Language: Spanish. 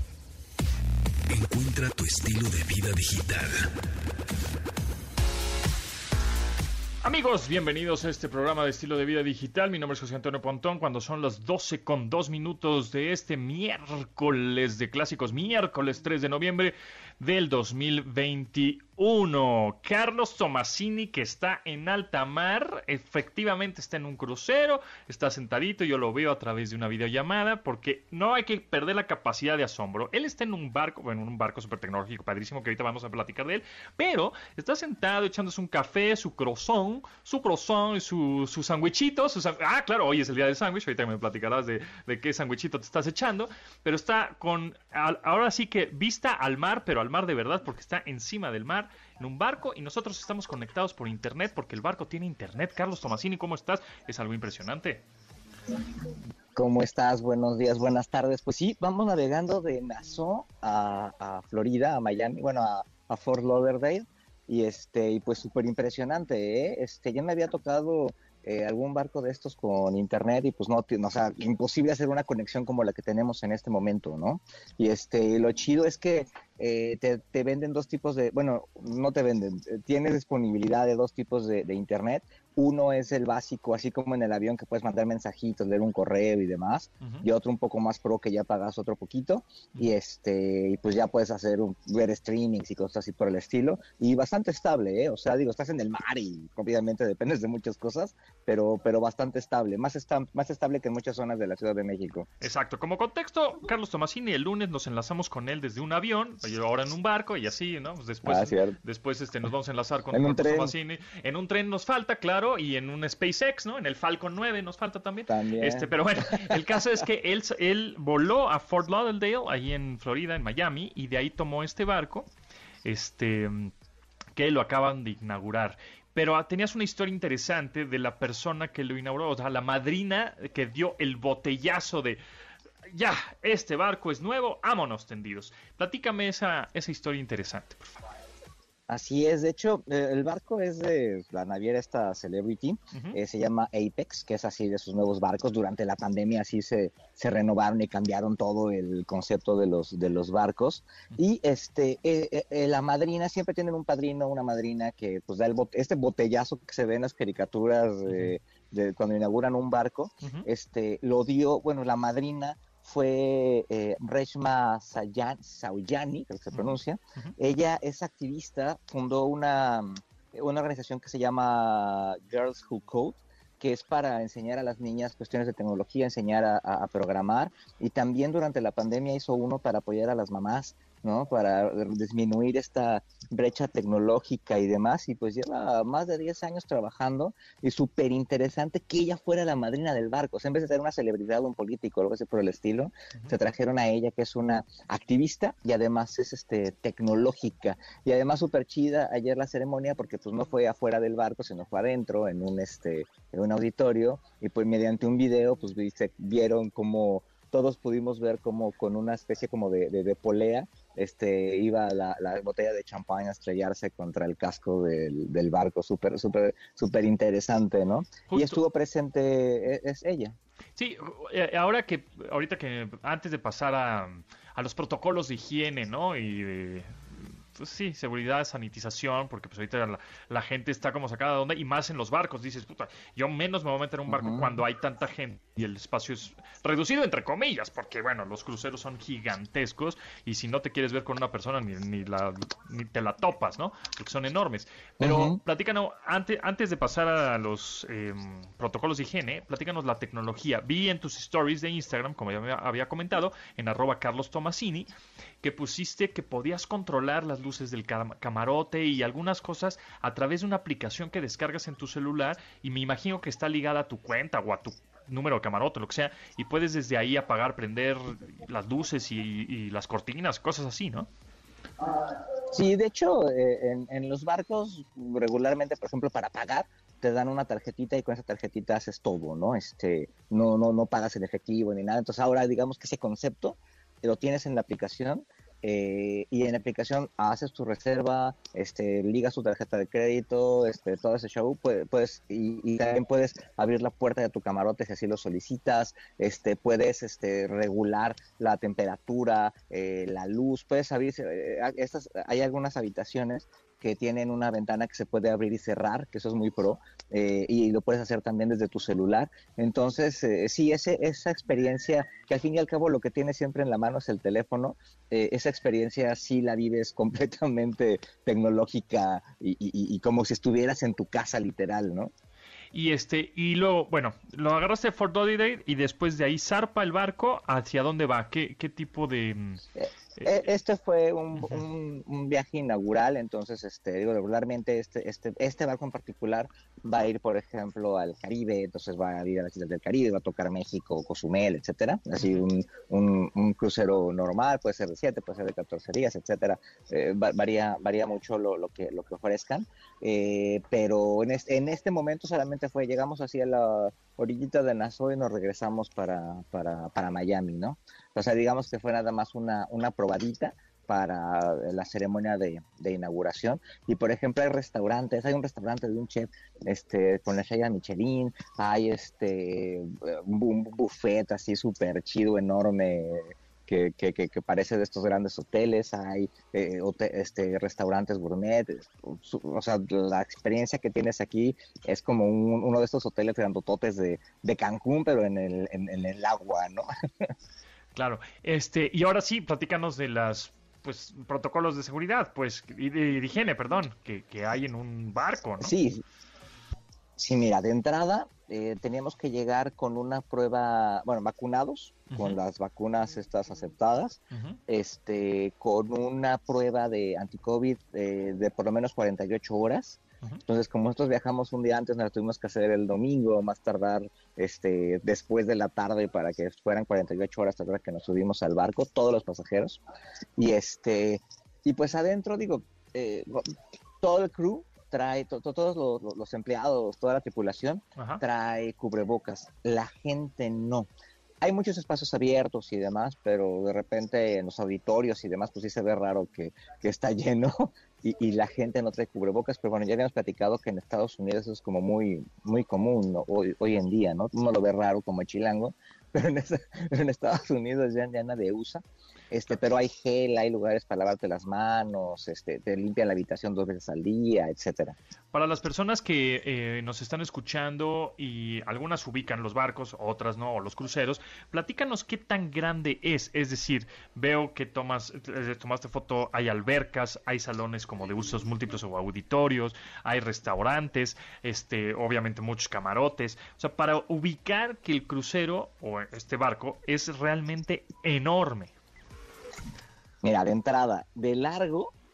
Encuentra tu estilo de vida digital. Amigos, bienvenidos a este programa de estilo de vida digital. Mi nombre es José Antonio Pontón. Cuando son las 12 con 2 minutos de este miércoles de clásicos, miércoles 3 de noviembre del 2021. Carlos Tomasini, que está en alta mar, efectivamente está en un crucero, está sentadito, yo lo veo a través de una videollamada, porque no hay que perder la capacidad de asombro. Él está en un barco, bueno, en un barco súper tecnológico, padrísimo, que ahorita vamos a platicar de él, pero está sentado echándose un café, su croissant, su croissant y su, su sandwichito. ah, claro, hoy es el día del sándwich, ahorita me platicarás de, de qué sandwichito te estás echando, pero está con, ahora sí que vista al mar, pero al mar de verdad, porque está encima del mar, en un barco, y nosotros estamos conectados por internet, porque el barco tiene internet. Carlos Tomasini, ¿cómo estás? Es algo impresionante. ¿Cómo estás? Buenos días, buenas tardes. Pues sí, vamos navegando de Nassau a, Florida, a Miami, bueno, a, Fort Lauderdale. Y este, y pues súper impresionante, ¿eh? Este, ya me había tocado eh, algún barco de estos con internet y pues no, o sea, imposible hacer una conexión como la que tenemos en este momento, ¿no? Y este, lo chido es que eh, te, venden dos tipos de, bueno, no te venden, eh, tienes disponibilidad de dos tipos de, internet. Uno es el básico, así como en el avión que puedes mandar mensajitos, leer un correo y demás, y otro un poco más pro que ya pagas otro poquito, y este, y pues ya puedes hacer un, ver streamings y cosas así por el estilo, y bastante estable, ¿eh? O sea, digo, estás en el mar y obviamente dependes de muchas cosas, pero, pero bastante estable, más, está, más estable que en muchas zonas de la Ciudad de México. Exacto, como contexto, Carlos Tomasini, el lunes nos enlazamos con él desde un avión, ahora en un barco y así, ¿no? Pues después, ah, después este, nos vamos a enlazar con en un tren. En un tren nos falta, claro, y en un SpaceX, ¿no? En el Falcon 9 nos falta también. también. Este, pero bueno, el caso es que él, él voló a Fort Lauderdale, ahí en Florida, en Miami, y de ahí tomó este barco, este, que lo acaban de inaugurar pero tenías una historia interesante de la persona que lo inauguró, o sea, la madrina que dio el botellazo de ya, este barco es nuevo, ámonos tendidos. Platícame esa, esa historia interesante, por favor. Así es, de hecho, eh, el barco es de la naviera esta Celebrity, eh, se llama Apex, que es así de sus nuevos barcos. Durante la pandemia así se, se renovaron y cambiaron todo el concepto de los, de los barcos. Y este, eh, la madrina, siempre tienen un padrino, una madrina que pues da el este botellazo que se ve en las caricaturas de, cuando inauguran un barco, este, lo dio, bueno, la madrina fue eh, Reshma Sauyani, creo que se pronuncia. Ella es activista, fundó una, una organización que se llama Girls Who Code, que es para enseñar a las niñas cuestiones de tecnología, enseñar a, programar. Y también durante la pandemia hizo uno para apoyar a las mamás ¿no? Para disminuir esta brecha tecnológica y demás. Y pues lleva más de 10 años trabajando y súper interesante que ella fuera la madrina del barco. O sea, en vez de ser una celebridad o un político o algo así por el estilo, se trajeron a ella que es una activista y además es este tecnológica. Y además súper chida ayer la ceremonia porque pues no fue afuera del barco, sino fue adentro en un, este, en un auditorio y pues mediante un video pues vieron como todos pudimos ver como con una especie como de, de polea este, iba la, botella de champán a estrellarse contra el casco del, barco, súper, súper, súper interesante, ¿no? Y estuvo presente, e, es, ella. Sí, eh, ahora que, ahorita que, antes de pasar a, a los protocolos de higiene, ¿no? Y pues sí, seguridad, sanitización, porque pues ahorita la, gente está como sacada de onda y más en los barcos. Dices, puta, yo menos me voy a meter en un barco cuando hay tanta gente y el espacio es reducido, entre comillas, porque bueno, los cruceros son gigantescos y si no te quieres ver con una persona ni, ni, la, ni te la topas, ¿no? Porque son enormes. Pero platícanos, antes, antes de pasar a los em, protocolos de higiene, platícanos la tecnología. Vi en tus stories de Instagram, como ya había comentado, en arroba Carlos Tomasini, que pusiste que podías controlar las luces del camarote y algunas cosas a través de una aplicación que descargas en tu celular y me imagino que está ligada a tu cuenta o a tu número de camarote, lo que sea, y puedes desde ahí apagar, prender las luces y, las cortinas, cosas así, ¿no? Sí, de hecho, eh, en, los barcos regularmente, por ejemplo, para pagar, te dan una tarjetita y con esa tarjetita haces todo, ¿no? Este, no, no, no pagas en efectivo ni nada. Entonces ahora digamos que ese concepto lo tienes en la aplicación eh, y en aplicación haces tu reserva, este, ligas tu tarjeta de crédito, este, todo ese show, puedes, y, también puedes abrir la puerta de tu camarote si así lo solicitas, este, puedes este, regular la temperatura, eh, la luz, puedes abrir, eh, estas, hay algunas habitaciones que tienen una ventana que se puede abrir y cerrar, que eso es muy pro, eh, y lo puedes hacer también desde tu celular. Entonces, eh, sí, ese, esa experiencia, que al fin y al cabo lo que tienes siempre en la mano es el teléfono, eh, esa experiencia sí la vives completamente tecnológica y, y como si estuvieras en tu casa literal, ¿no? Y este, y luego, bueno, lo agarraste Fort Lauderdale y después de ahí zarpa el barco, ¿hacia dónde va? ¿Qué, qué tipo de...? Eh, eh, este fue un, un, viaje inaugural, entonces, este, digo, regularmente este, este, este barco en particular va a ir, por ejemplo, al Caribe, entonces va a ir a las islas del Caribe, va a tocar México, Cozumel, etcétera. Así un, un, crucero normal, puede ser de 7, puede ser de 14 días, etcétera. Eh, varía, varía mucho lo, lo, que, lo que ofrezcan, pero en este, en este momento solamente fue, llegamos así a la orillita de Nassau y nos regresamos para, para, para Miami, ¿no? O sea, digamos que fue nada más una, una probadita para la ceremonia de, inauguración. Y por ejemplo hay restaurantes, hay un restaurante de un chef este, con la estrella Michelin, hay este un buffet así súper chido, enorme, que, que, que, parece de estos grandes hoteles, hay eh, este, restaurantes gourmet, o sea, la experiencia que tienes aquí es como uno de estos hoteles grandototes de, de Cancún, pero en el, en, el agua, ¿no? claro, este, y ahora sí, platícanos de las pues protocolos de seguridad, pues, y de, higiene, perdón, que, que hay en un barco, ¿no? Sí, sí, mira, de entrada eh, teníamos que llegar con una prueba, bueno, vacunados, con las vacunas estas aceptadas, este, con una prueba de anti-COVID eh, de por lo menos 48 horas. Entonces, como nosotros viajamos un día antes, nos la tuvimos que hacer el domingo, más tardar este, después de la tarde para que fueran 48 horas hasta que nos subimos al barco, todos los pasajeros. Y este, y pues adentro, digo, eh, todo el crew trae, todos los, empleados, toda la tripulación trae cubrebocas. La gente no. Hay muchos espacios abiertos y demás, pero de repente en los auditorios y demás, pues sí se ve raro que, está lleno y, la gente no trae cubrebocas. Pero bueno, ya habíamos platicado que en Estados Unidos es como muy, muy común hoy, hoy en día, ¿no? Uno lo ve raro como chilango, pero en, en Estados Unidos ya, ya nadie usa. Este, pero hay gel, hay lugares para lavarte las manos, este, te limpian la habitación dos veces al día, etcétera. Para las personas que eh, nos están escuchando y algunas ubican los barcos, otras no, o los cruceros, platícanos qué tan grande es. Es decir, veo que tomas, eh, tomaste foto, hay albercas, hay salones como de usos múltiples o auditorios, hay restaurantes, este, obviamente muchos camarotes. O sea, para ubicar que el crucero o este barco es realmente enorme. Mira, de entrada, de largo,